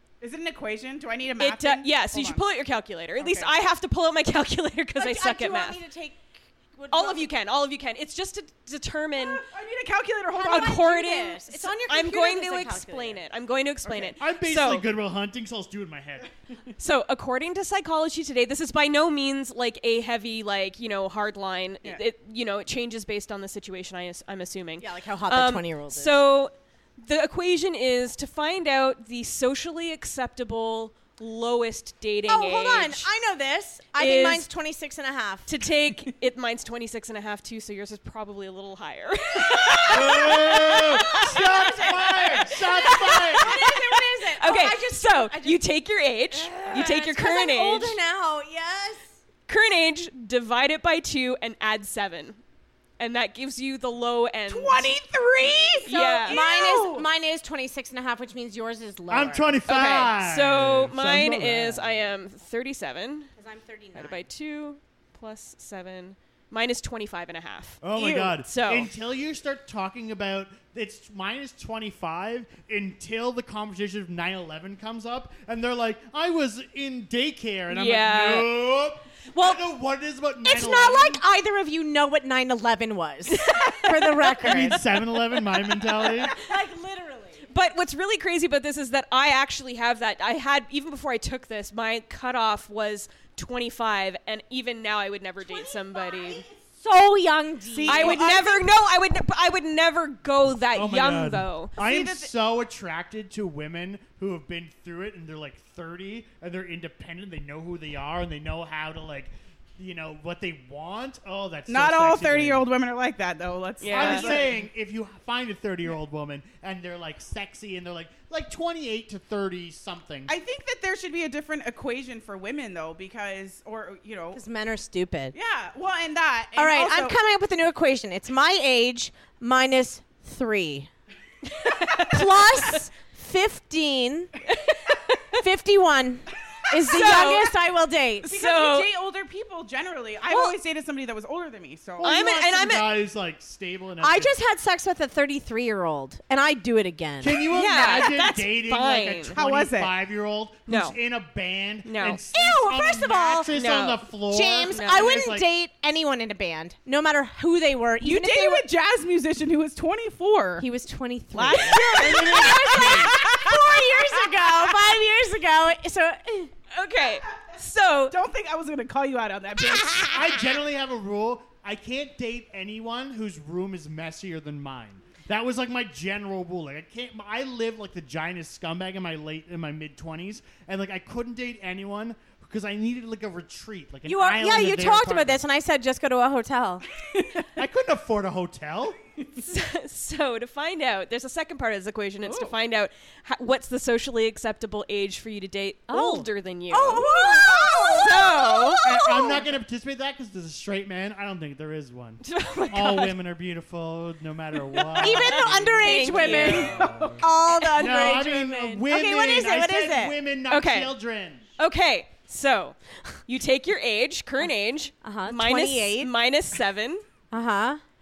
Is it an equation? Do I need a it math? do- thing? yeah. So you Hold should on. pull out your calculator. At least Okay. I have to pull out my calculator because I suck at math. All of you can. All of you can. It's just to determine I need a calculator. Hold How on. Ah, do I do accordance. this? It's on your I'm computer, going there's to a explain calculator. it. I'm going to explain it. I'm basically so, Goodwill Hunting, so I'll just do it in my head. so according to psychology today, this is by no means like a heavy, like you know, hard line. Yeah. It, it- you know, it changes based on the situation. I, am assuming. Um, Yeah, like how hot that 20-year-old is. So the equation is to find out the socially acceptable lowest dating Oh, age. hold on. I know this. I think is- mine's 26 and a half. to take it mine's 26 and a half too so yours is probably a little higher Shots fired! Shots fired! what is it? What is it? okay Oh, I just, so I just- you take your age you take your It's 'cause current I'm age older now. Yes. current age divide it by two and add seven and that gives you the low end. 23? So yeah. mine is mine is 26 and a half, which means yours is lower. I'm 25. Okay, so Sounds mine about is right. I am 37 Because I'm 39. divided by 2 plus 7. Mine is 25 and a half. Oh my Ew. god. So until you start talking about it's minus 25 until the conversation of 9/11 comes up and they're like, "I was in daycare." And I'm Yeah. like, "Nope." Well, I know what it is about 9/11. It's not like either of you know what 9/11 was, for the record. I mean 7-Eleven my mentality. like literally. But what's really crazy about this is that I actually have that. I had even before I took this, my cutoff was 25, and even now I would never date somebody. So young, See, I would never. No, I would. ne- I would never go that Oh my young God. though. I am so attracted to women who have been through it and they're like 30 and they're independent. They know who they are and they know how to like, you know, what they want. Oh, that's so Not all sexy to me. 30 year old women are like that, though. Let's I'm just saying, if you find a 30 year old woman and they're like sexy and they're like like 28 to 30 something. I think that there should be a different equation for women, though, because, or, you know. Because men are stupid. Yeah, well, and that. and All right, I'm also- coming up with a new equation. It's my age minus three plus 15. 51 is the So- youngest I will date. Because So- you date older people generally. I've Well- always dated somebody that was older than me, so. Well, you want some guy who's like stable and I just had sex with a 33 year old, and I'd do it again. Can you imagine dating like a How was it? 25 year old who's No. in a band No. and sleeps Ew, on first a of all, mattress on the floor? James, and I is wouldn't like- date anyone in a band, no matter who they were. You even if they dated were- a jazz musician who was 24. He was 23. Last year. It was like four years ago, five years ago. So, okay. So don't think I was gonna call you out on that, bitch. I generally have a rule I can't date anyone whose room is messier than mine. That was like my general rule. Like I can't. I live like the giant scumbag in my late in my mid twenties, and like I couldn't date anyone because I needed like a retreat, like an you are, island yeah, of you their talked apartment. about this, and I said just go to a hotel. I couldn't afford a hotel. so to find out, there's a second part of this equation. It's to find out ho- what's the socially acceptable age for you to date older than you. Oh, I, I'm not going to participate in that because there's a straight man. I don't think there is one. All women are beautiful, no matter what. Oh Even the underage Thank women. you. All the underage No, I mean uh, women. women. Okay, what is it? I What is said it? Women, not Okay. children. Okay, so you take your age, current age, uh-huh, 28. minus seven, Uh huh.